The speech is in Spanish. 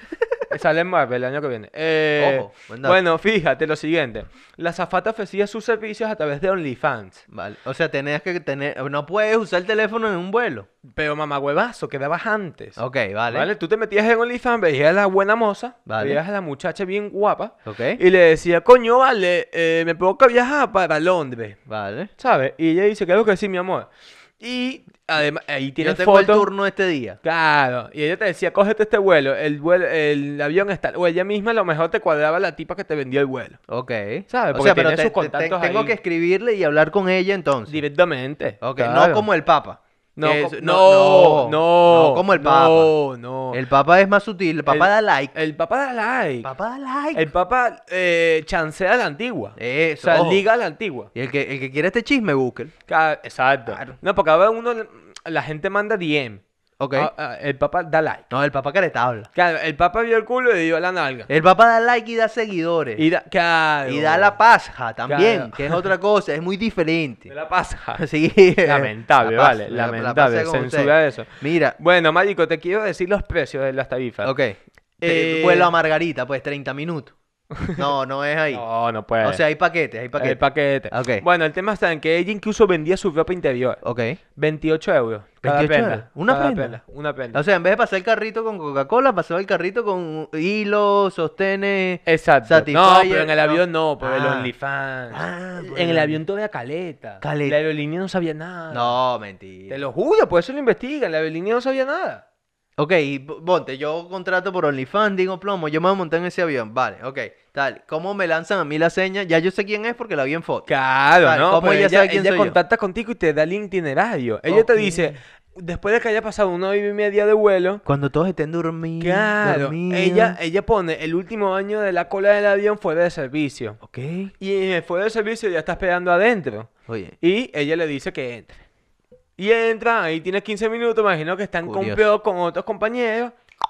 Sale en Marvel el año que viene. Eh, Ojo, buen dato. bueno, fíjate lo siguiente. La zafata ofrecía sus servicios a través de OnlyFans. Vale, o sea, tenías que tener, no puedes usar el teléfono en un vuelo. Pero mamá huevazo, quedabas antes. Ok, ¿Vale? vale. Tú te metías en OnlyFans, veías a la buena moza, Vale. veías a la muchacha bien guapa. Ok, Y le decía, coño, vale, eh, me provoca viajar para Londres. vale. ¿Sabes? Y ella dice, claro que sí, mi amor. Y además, ahí Yo tienes tengo el fotos. turno este día. Claro, y ella te decía, cógete este vuelo, el vuelo, el avión está, o ella misma a lo mejor te cuadraba la tipa que te vendió el vuelo. Ok. ¿Sabe? O Porque sea, pero tiene sus te- te- te- contactos tengo ahí. que escribirle y hablar con ella entonces. Directamente. Ok, no claro. como el Papa. no, que co- es- no, no, no, como el Papa. No, no. El Papa es más sutil, el Papa El- da like. El Papa da like. El Papa da like. El Papa eh, chancea a la antigua. o Eso. sea, ojo. liga a la antigua. Y el que, el que quiera este chisme, busque. Ca- Exacto. Claro. No, porque ahora uno, la gente manda DM. Ok. Ah, ah, el Papa da like. No, el Papa caretabla. Claro, el Papa vio el culo y dio la nalga. El Papa da like y da seguidores. Y da, claro. Y da la paja también, Claro. que es otra cosa, es muy diferente. De la pasa. Sí. Lamentable, La paz- vale, la- la lamentable, paz sea con censura ustedes. eso. Mira, Bueno, Mágico, te quiero decir los precios de las tarifas. ok. Te- Eh, Vuelo a Margarita, pues 30 minutos. No, no es ahí. No, no puede. O sea, hay paquetes, hay el paquetes. paquete. Ok. Bueno, el tema está en que ella incluso vendía su ropa interior. ok. 28 euros. cada 28 prenda, euros. ¿Una cada prenda? Una prenda. O sea, en vez de pasar el carrito con Coca-Cola, pasaba el carrito con hilos, sostenes. Exacto. No, Satisfyer, pero en el no. avión no, por el Ah. OnlyFans. Ah, por en el el avión todavía caleta. Caleta. La aerolínea no sabía nada. No, mentira. Te lo juro, por eso lo investigan. La aerolínea no sabía nada. Ok, y p- ponte, yo contrato por OnlyFans, digo plomo, yo me voy a montar en ese avión. Vale, ok, tal. ¿Cómo me lanzan a mí la seña? Ya yo sé quién es porque la vi en foto. Claro, Claro, ¿no? ¿cómo Pero ella ella, sabe quién ella soy yo? contacta contigo y te da el itinerario. Ella te Ok. dice, después de que haya pasado una hora y media de vuelo, Cuando todos estén dormidos. claro, dormidos. ella, ella pone el último año de la cola del avión fuera de servicio. Ok. Y en el fuera de servicio ya está esperando adentro. Oye, Y ella le dice que entre. Y entra, ahí tienes 15 minutos, imagino que están Curioso. compeos con otros compañeros.